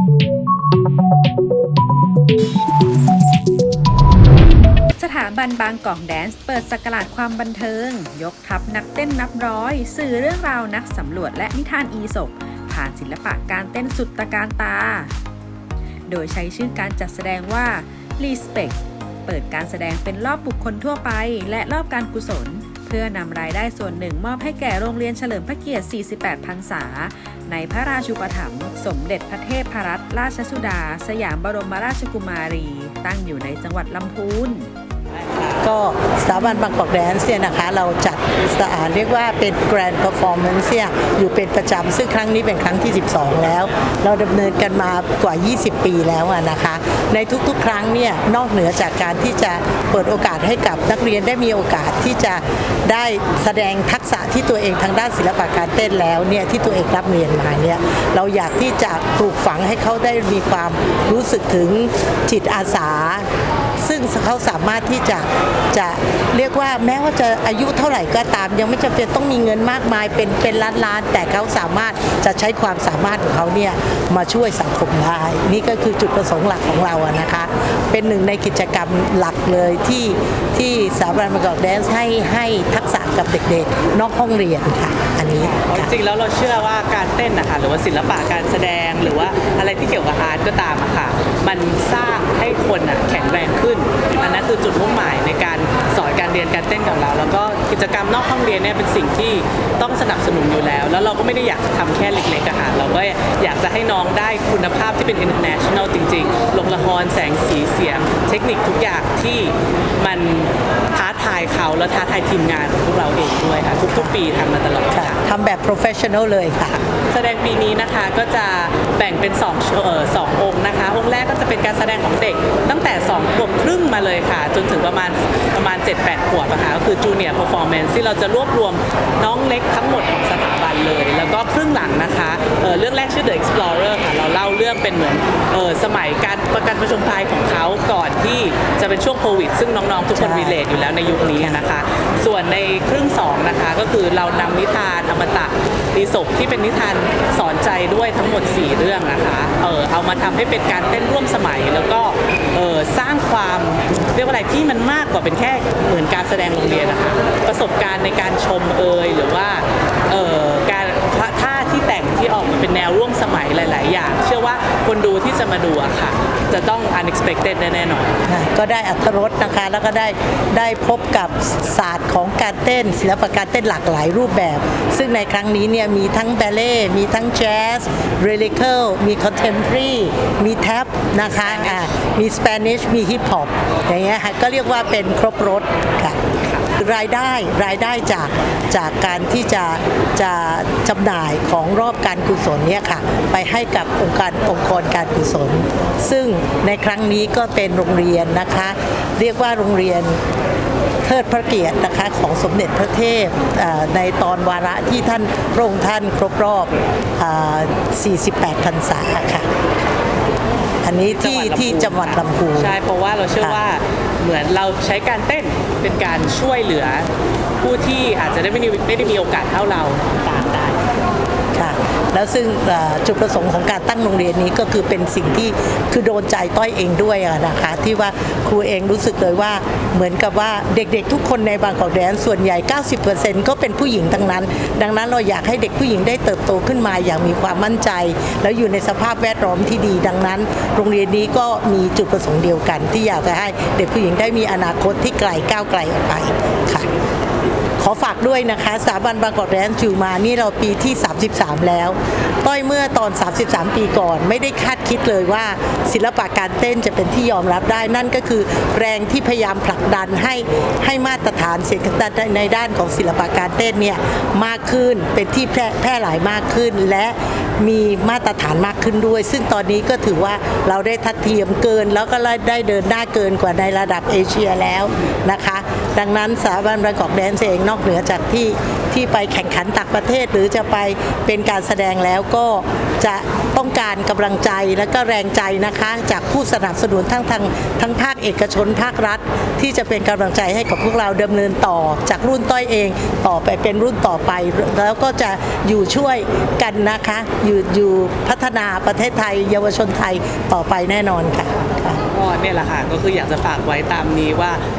าบันบางกอกแดนซ์เปิดสกราชความบันเทิง ยกทัพนักเต้นนับร้อย สื่อเรื่องราวนักสำรวจและนิทานอีสบผ่านศิลปะการเต้นสุดตะการตา โดยใช้ชื่อการจัดแสดงว่า Respect เปิดการแสดงเป็นรอบบุคคลทั่วไป และรอบการกุศล พื่อนำรายได้ส่วนหนึ่งมอบให้แก่โรงเรียนเฉลิมพระเกียรติ 48 พรรษา ในพระราชูปถัมภ์สมเด็จพระเทพรัตนราชสุดา สยามบรมราชกุมารี ตั้งอยู่ในจังหวัดลำพูนาบันบางกอกแดนซ์เนี่ยนะคะเราจัดสถานเรียกว่าเป็น Grand Performance เนี่ยอยู่เป็นประจำซึ่งครั้งนี้เป็นครั้งที่ 12 แล้ว เราดำเนินกันมากว่า 20 ปีแล้วนะคะ ในทุกๆ ครั้งเนี่ยนอกเหนือจากการที่จะเปิดโอกาสให้กับนักเรียนได้มีโอกาสที่จะได้แสดงทักษะที่ตัวเองทางด้านศิลปะการเต้นแล้วเนี่ยที่ตัวเองรับเรียนมาเนี่ยเราอยากที่จะปลูกฝังให้เขาได้มีความรู้สึกถึงจิตอาสา ซึ่งเขาสามารถที่จะจะเรียกว่าแม้ว่าจะอายุเท่าไหร่ก็ตาม ยังไม่จำเป็นต้องมีเงินมากมายเป็นเป็นล้านล้านๆแต่เขาสามารถจะใช้ความสามารถของเขาเนี่ยมาช่วยสังคมได้นี่ก็คือจุดประสงค์หลักของเราอะนะคะ เป็นหนึ่งในกิจกรรมหลักเลยที่ที่สถาบันประกอบแดนซ์ให้ให้ทักษะกับเด็กๆ นอกห้องเรียนค่ะ อันนี้จริงๆแล้วเราเชื่อว่าการเต้นนะคะหรือว่าศิลปะการแสดงหรือว่าอะไรที่เกี่ยวกับอาร์ตก็ตามอะค่ะ มันสร้างให้คนอะแข็งแรงขึ้นอันนั้นคือจุดมุ่งหมายในการ เรียนการเต้นของเรา แล้วก็กิจกรรมนอกห้องเรียนเนี่ยเป็นสิ่งที่ต้องสนับสนุนอยู่แล้ว แล้วเราก็ไม่ได้อยากจะทำแค่เล็กๆอะค่ะเราก็อยากจะให้น้องได้คุณภาพที่เป็น international จริงๆลงละครแสงสีเสียง เทคนิคทุกอย่างที่มันท ทายเขาและท้าทายทีมงานของพวกเราเองด้วยค่ะทุกๆปีทำมาตลอดค่ะค่ะทำแบบ professional เลยค่ะ แสดงปีนี้นะคะก็จะแบ่งเป็น2โชว์เอ่อสององค์นะคะ องค์แรกก็จะเป็นการแสดงของเด็กตั้งแต่2ขวบครึ่งมาเลยค่ะ จนถึงประมาณประมาณ 7-8 ขวบนะคะก็คือ Junior Performance ที่เราจะรวบรวมน้องเล็กทั้งหมดของสถาบันเลย แล้วก็ครึ่งหลังนะคะเอ่อเรื่องแรกชื่อ The Explorer ค่ะ เราเล่าเรื่องเป็นเหมือนเอ่อสมัยการประกันประชมภัยของเขาก่อนที่ จะเป็นช่วงโควิด ซึ่งน้องๆ ทุกคนใช่รีเลทอยู่แล้วในยุคนี้นะคะ ส่วนในครึ่งสองนะคะก็คือเรานำนิทานอมตะดีศพที่เป็นนิทานสอนใจด้วยทั้งหมด 4 เรื่องนะคะเออเอามาทำให้เป็นการเต้นร่วมสมัยแล้วก็เออสร้างความเรียกว่าอะไรที่มันมากกว่าเป็นแค่เหมือนการแสดงโรงเรียนนะคะประสบการณ์ในการชมเอยหรือว่าเออการ ดูที่จะมาดูอะค่ะ จะต้อง unexpected แน่ๆนอนค่ะก็ได้อัตรสนะคะ แล้วก็ได้ได้พบกับศาสตร์ของการเต้น ศิลปะการเต้นหลากหลายรูปแบบ ซึ่งในครั้งนี้เนี่ยมีทั้งแบลเล่มีทั้งแจ๊สเรลิเคิลมีคอนเทมพรีมีแท็บนะคะอ่ามีสเปนิชมีฮิปฮอปอย่างเงี้ยค่ะก็เรียกว่าเป็นครบรถค่ะ รายได้รายได้จากจากการที่จะจะจำหน่ายของรอบการกุศลเนี่ยค่ะไปให้กับองค์การองค์กรการกุศล ซึ่งในครั้งนี้ก็เป็นโรงเรียนนะคะ เรียกว่าโรงเรียนเทิดพระเกียรตินะคะของสมเด็จพระเทพในตอนวาระที่ท่านพระองค์ท่านครบรอบ 48 พรรษาค่ะ นนี้ที่ที่จังหวัดลำพูนใช่เพราะว่าเราเชื่อค่ะว่าเหมือนเราใช้การเต้นเป็นการช่วยเหลือ ผู้ที่อาจจะได้ไม่ได้ไม่ได้มีโอกาสเท่าเราต่างได้ ค่ะแล้วซึ่งจุดประสงค์ของการตั้งโรงเรียนนี้ก็คือเป็นสิ่งที่คือโดนใจต้อยเองด้วยนะคะที่ว่าครูเองรู้สึกเลยว่าเหมือนกับว่าเด็กๆ ทุกคนในบางกอกแดนส่วนใหญ่ 90%ก็เป็นผู้หญิงทั้งนั้น ดังนั้นเราอยากให้เด็กผู้หญิงได้เติบโตขึ้นมาอย่างมีความมั่นใจ แล้วอยู่ในสภาพแวดล้อมที่ดี ดังนั้น โรงเรียนนี้ก็มีจุดประสงค์เดียวกัน ที่อยากจะให้เด็กผู้หญิงได้มีอนาคตที่ไกลก้าวไกลออกไปค่ะ ขอฝากด้วยนะคะสถาบันบางกอกแดนซ์อยู่มานี่เราปีที่ 33 แล้ว ต้อยเมื่อตอน 33 ปีก่อน ไม่ได้คาดคิดเลยว่าศิลปะการเต้นจะเป็นที่ยอมรับได้ นั่นก็คือแรงที่พยายามผลักดันให้ให้มาตรฐานเสียงในด้านของศิลปะการเต้นเนี่ยมากขึ้นเป็นที่แพร่แพร่หลายมากขึ้น และมีมาตรฐานมากขึ้นด้วย ซึ่งตอนนี้ก็ถือว่าเราได้ทัดเทียมเกิน แล้วก็ได้เดินหน้าเกินกว่าในระดับเอเชียแล้วนะคะ ดังนั้นสถาบันบางกอกแดนซ์เองนอกเหนือจากที่ที่ไปแข่งขันต่างประเทศ หรือจะไปเป็นการแสดงแล้วก็จะต้องการกำลังใจและก็แรงใจนะคะจากผู้สนับสนุนทั้งทางทั้งภาคเอกชนภาครัฐ ที่จะเป็นกำลังใจให้กับพวกเราดำเนินต่อจากรุ่นต้อยเองต่อไปเป็นรุ่นต่อไป แล้วก็จะอยู่ช่วยกันนะคะอยู่อยู่พัฒนาประเทศไทย เยาวชนไทยต่อไปแน่นอนค่ะก็เนี่ยแหละค่ะก็คืออยากจะฝากไว้ตามนี้ว่า